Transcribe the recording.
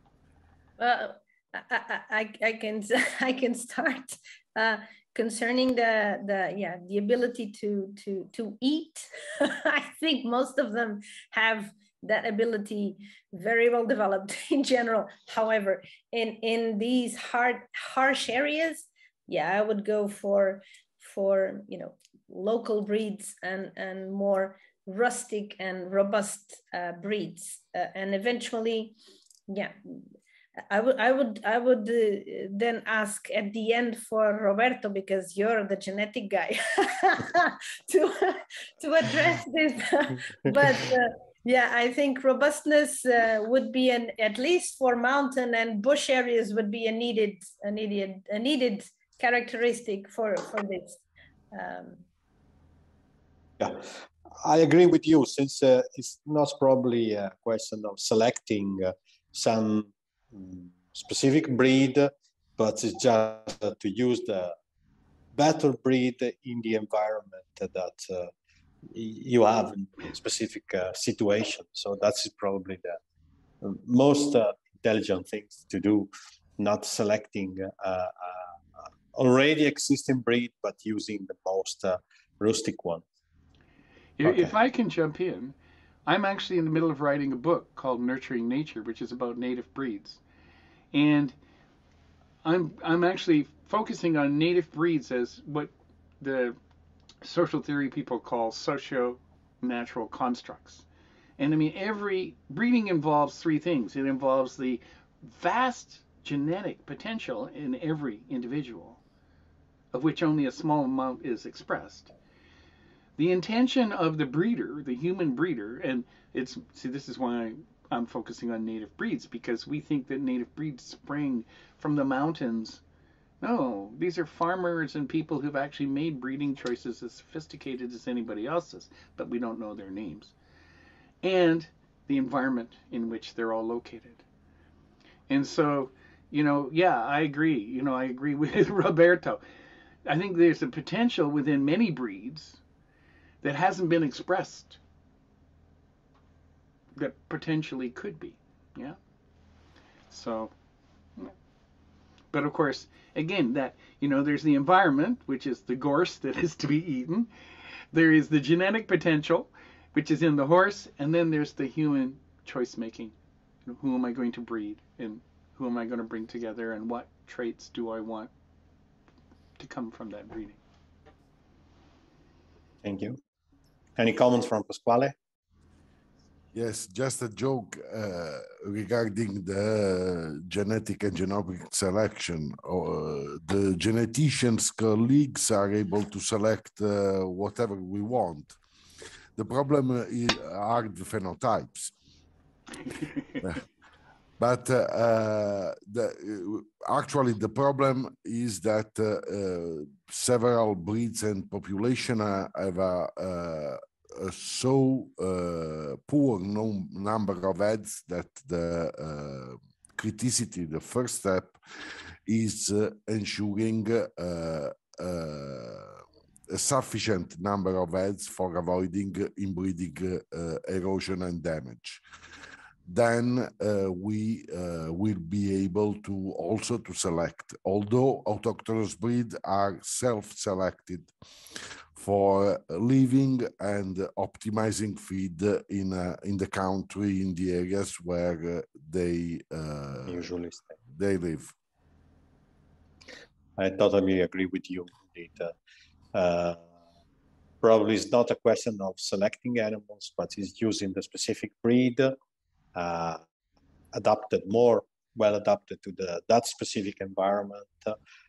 Well, I, I, I can I can start. Uh, concerning the the yeah the ability to to to eat i think most of them have that ability very well developed in general however in in these hard harsh areas yeah i would go for for you know local breeds and and more rustic and robust uh, breeds uh, and eventually yeah I would, I would, I would uh, then ask at the end for Roberto because you're the genetic guy to to address this. but uh, yeah, I think robustness uh, would be an at least for mountain and bush areas would be a needed, a needed, a needed characteristic for for this. Um, yeah, I agree with you. Since uh, it's not probably a question of selecting uh, some specific breed, but it's just to use the better breed in the environment that uh, you have in specific uh, situation. So that's probably the most uh, intelligent thing to do, not selecting uh, uh, already existing breed, but using the most rustic one. Okay. If I can jump in, I'm actually in the middle of writing a book called Nurturing Nature, which is about native breeds. And I'm I'm actually focusing on native breeds as what the social theory people call socio natural constructs. And I mean every breeding involves three things. It involves the vast genetic potential in every individual, of which only a small amount is expressed the intention of the breeder, the human breeder, and it's see this is why I'm focusing on native breeds because we think that native breeds spring from the mountains. No, these are farmers and people who've actually made breeding choices as sophisticated as anybody else's, but we don't know their names. And the environment in which they're all located. And so, you know, yeah, I agree. You know, I agree with Roberto. I think there's a potential within many breeds that hasn't been expressed that potentially could be. Yeah. So, but of course, again, that, you know, there's the environment, which is the gorse that is to be eaten. There is the genetic potential, which is in the horse. And then there's the human choice making. Who am I going to breed? And who am I going to bring together? And what traits do I want to come from that breeding? Thank you. Any comments from Pasquale? Yes, just a joke uh, regarding the genetic and genomic selection. Uh, the geneticians' colleagues are able to select uh, whatever we want. The problem are the phenotypes. but uh, uh, the, actually, the problem is that uh, several breeds and population have a so uh, poor number of ads that the uh, criticity, the first step, is uh, ensuring a sufficient number of ads for avoiding inbreeding uh, erosion and damage. Then uh, we uh, will be able to also to select. Although autochthonous breed are self-selected for living and optimizing feed in uh, in the country in the areas where uh, they uh, usually stay. they live. I totally agree with you. Indeed. Uh, probably it's not a question of selecting animals, but is using the specific breed uh, adapted more well adapted to the that specific environment